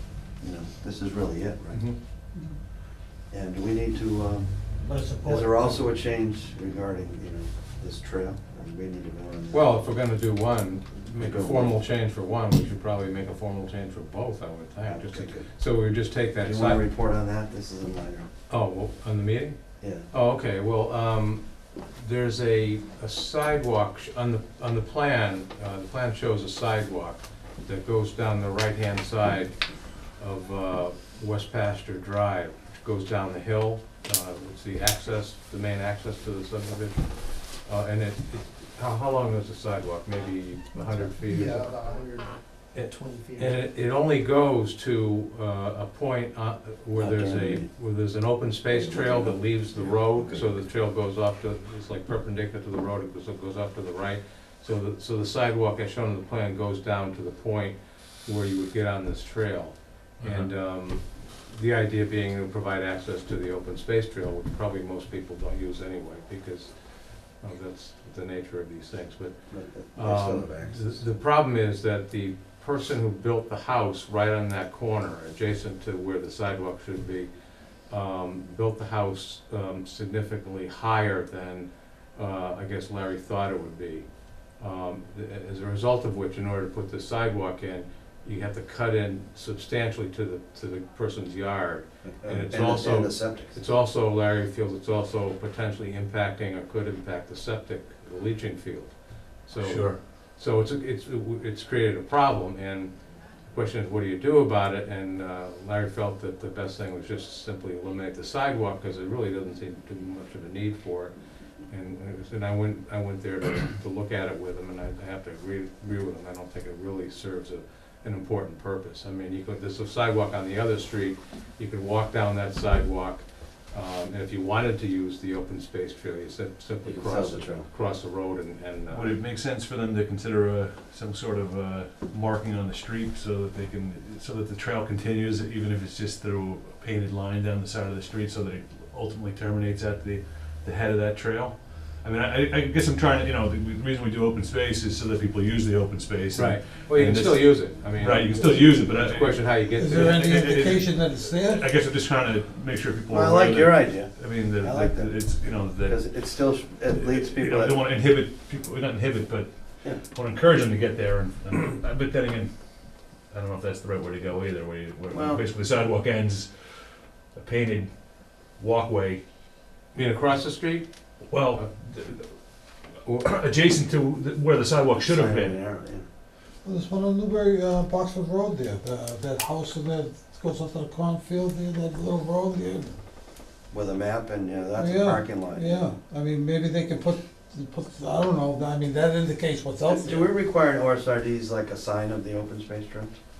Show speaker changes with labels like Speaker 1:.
Speaker 1: You know, this is really it,
Speaker 2: Mm-hmm.
Speaker 1: right? And do we need to, um,
Speaker 3: But support.
Speaker 1: is there also a change regarding, you know, this trail? And we need to know on that.
Speaker 2: Well, if we're gonna do one, make
Speaker 1: Go
Speaker 2: a
Speaker 1: with-
Speaker 2: formal change for one, we should probably make a formal change for both, I would think. just to-
Speaker 1: Okay.
Speaker 2: So we would just take
Speaker 1: Do
Speaker 2: that
Speaker 1: you want to
Speaker 2: side,
Speaker 1: report on that? This is a minor,
Speaker 2: oh, well, on the meeting?
Speaker 1: yeah.
Speaker 2: Oh, okay, well, um, there's a a sidewalk, sh- on the, on the plan, uh, the plan shows a sidewalk that goes down the right-hand side of uh, West Pasture Drive, which goes down the hill, uh, it's the access, the main access to the subdivision. Uh, And it, it- how, how long is the sidewalk, maybe a hundred feet? or
Speaker 4: Yeah,
Speaker 2: something?
Speaker 4: about hundred
Speaker 2: It-
Speaker 4: and twenty feet.
Speaker 2: And it, it only goes to uh, a point on- where there's a, where there's an open space trail that leaves the road, so the trail goes off to, it's like perpendicular to the road, it goes, it goes off to the right. So the, so the sidewalk as shown in the plan goes down to the point where you would get on this trail. And um, the idea being to provide access to the open space trail, which probably most people don't use anyway, because uh, that's the nature of these things, but
Speaker 1: but that- they still
Speaker 2: um,
Speaker 1: have
Speaker 2: The
Speaker 1: access.
Speaker 2: the problem is that the person who built the house right on that corner, adjacent to where the sidewalk should be, um, built the house um, significantly higher than, uh, I guess Larry thought it would be. Um, th- As a result of which, in order to put the sidewalk in, you have to cut in substantially to the, to the person's yard. and it's
Speaker 1: the-
Speaker 2: also-
Speaker 1: And the septic.
Speaker 2: It's also, Larry feels it's also potentially impacting or could impact the septic, the leaching field. So
Speaker 5: Sure.
Speaker 2: So it's, it's, it's created a problem, and the question is, what do you do about it? And uh, Larry felt that the best thing was just simply eliminate the sidewalk, because it really doesn't seem to be much of a need for it. And, and it was- and I went, I went there to, to look at it with him, and I I have to agree, agree with him, I don't think it really serves a, an important purpose. I mean, you could, there's a sidewalk on the other street, you could walk down that sidewalk, um, and if you wanted to use the open space trail, you sim- simply
Speaker 1: You can sell
Speaker 2: cross,
Speaker 1: the trail.
Speaker 2: cross the road and, and. uh,
Speaker 5: Would it make sense for them to consider uh, some sort of uh, marking on the street so that they can, so that the trail continues, even if it's just through a painted line down the side of the street, so that it ultimately terminates at the, the head of that trail? I mean, I, I guess I'm trying to, you know, the reason we do open space is so that people use the open space. and-
Speaker 2: Right, well, you can
Speaker 5: and this-
Speaker 2: still use it, I mean.
Speaker 5: Right, you can still use it, but
Speaker 2: It's a
Speaker 5: I,
Speaker 2: question how you get
Speaker 3: Is
Speaker 2: to
Speaker 3: there
Speaker 2: it.
Speaker 3: any indication that it's there?
Speaker 5: I guess I'm just trying to make sure people.
Speaker 1: Well, I
Speaker 5: are aware
Speaker 1: like
Speaker 5: that-
Speaker 1: your idea,
Speaker 5: I mean, that,
Speaker 1: I like
Speaker 5: that
Speaker 1: that.
Speaker 5: it's, you know, that.
Speaker 1: because it still, sh- it leads
Speaker 5: You
Speaker 1: people,
Speaker 5: know, don't
Speaker 1: that-
Speaker 5: want to inhibit people, not inhibit, but
Speaker 1: Yeah.
Speaker 5: want to encourage them to get there. And, and but then again, I don't know if that's the right way to go either. Where, you, where
Speaker 1: Well-
Speaker 5: basically the sidewalk ends, a painted walkway.
Speaker 2: You mean across the street?
Speaker 5: Well, th-
Speaker 1: Uh,
Speaker 5: th- adjacent to the, where the sidewalk should have
Speaker 1: Sign
Speaker 5: been.
Speaker 1: and arrow, yeah.
Speaker 3: Well, There's one on Newbury, uh, Boxford Road there, the- that house in there, that goes up to the cornfield there, that little road there.
Speaker 1: With a map and, you know, that's a
Speaker 3: Yeah,
Speaker 1: parking lot.
Speaker 3: Yeah, I mean, maybe they can put, put, I don't know, I mean, that indicates what's out
Speaker 1: Do we
Speaker 3: there.
Speaker 1: require in OSRDs like a sign of the open space trail?